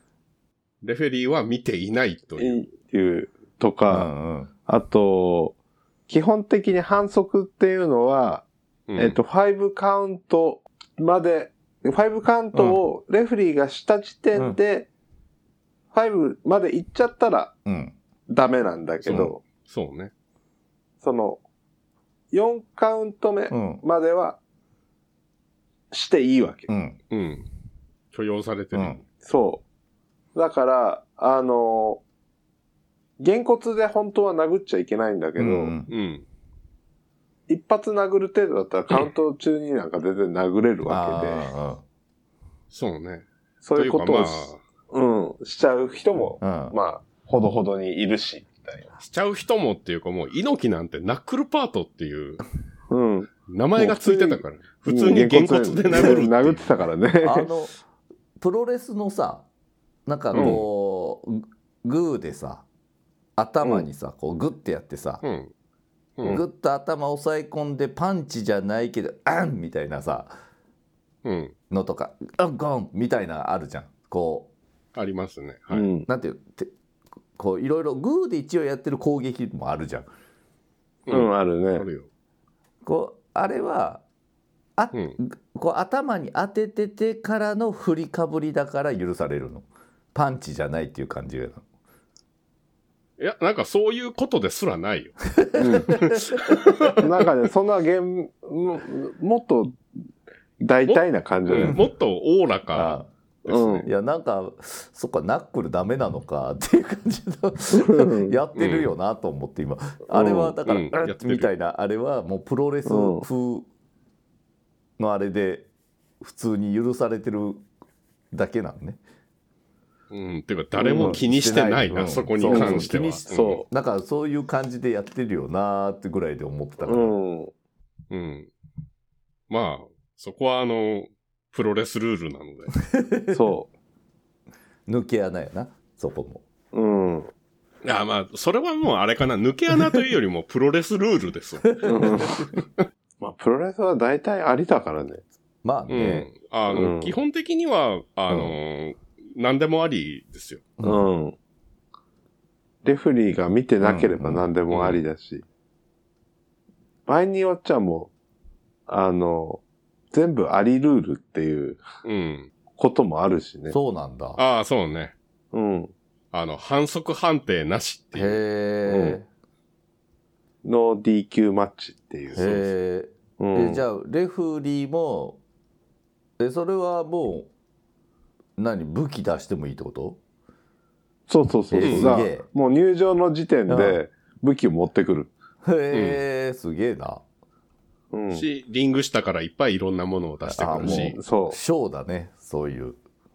レフェリーは見ていないという。っていう、とうか、んうん。あと、基本的に反則っていうのは、うんえっと、ファイブカウントまで、ファイブカウントをレフェリーがした時点で、ファイブまで行っちゃったらうん。ダメなんだけど、そうね。その、4カウント目うん。までは、していいわけ。うん。うん。許容されてる。うんそう。だから、あの、げんこつで本当は殴っちゃいけないんだけど、うんうん。一発殴る程度だったらカウント中になんか全然殴れるわ けで、あそうね。そういうことをとし,、いうかうん、しちゃう人も、ーうん。まあ、ほどほどにいるし、みたいなま。あ、しちゃう人もっていうかもう、猪木なんてナックルパートっていううん。名前がついてたから。普通にげんこつで殴るっていう。殴ってたからね。あのプロレスのさなんかこう、グーでさ頭にさこうグッてやってさ、うん。うんグッと頭押さえ込んでパンチじゃないけど「あん!」みたいなさうん。のとか「あんゴン!」みたいなあるじゃんこありますね。う。はい。うんなんていうてこういろいろグーで一応やってる攻撃もあるじゃん。ううんん、あるあね。るよ。こうあれはあ、うんこう頭に当てててからの振りかぶりだから許されるのパンチじゃないっていう感じがいや、なんかそういうことですらないよ。うん。なんかね、そんなゲーム、ももっと大体な感じだうんね。もっとおおらかあですうねん。いやなんかそっかナックルダメなのかっていう感じうんの やってるよなと思って今、あれはだから、うんあやってるみたいなあれはもうプロレスうん風のあれで普通に許されてるだけなのねうん。っていうか、誰も気にしてないな、うんそこに関してそうそうは。気にしだからそういう感じでやってるよなーってぐらいで思ってたから、うん。うん。うん。まあ、そこはあの、プロレスルールなので。そ抜け穴やなそこもう。うん。うんいや、まあ、それはもうあれかな、抜け穴というよりもプロレスルールですわ。まあ、プロレスは大体ありだからね。まあうね、ん。あの、うん基本的には、あのー、何でもありですよ。うん。レフェリーが見てなければ何でもありだし、場合によっちゃもう、あの、全部ありルールっていううん。こともあるしね。そうなんだああ、そうね。うん。あの、反則判定なしってへいう。え、ノー DQ マッチっていへう。えうん、えじゃあレフリーもえそれはもう何武器出してもいいってことそうそうそうそう。えーだかすげらえもう入場の時点うで武器を持ってくる。へえ、すげえなうん。し、リング下からいっぱいいろんなものを出してくるあしも。そショーだねそういう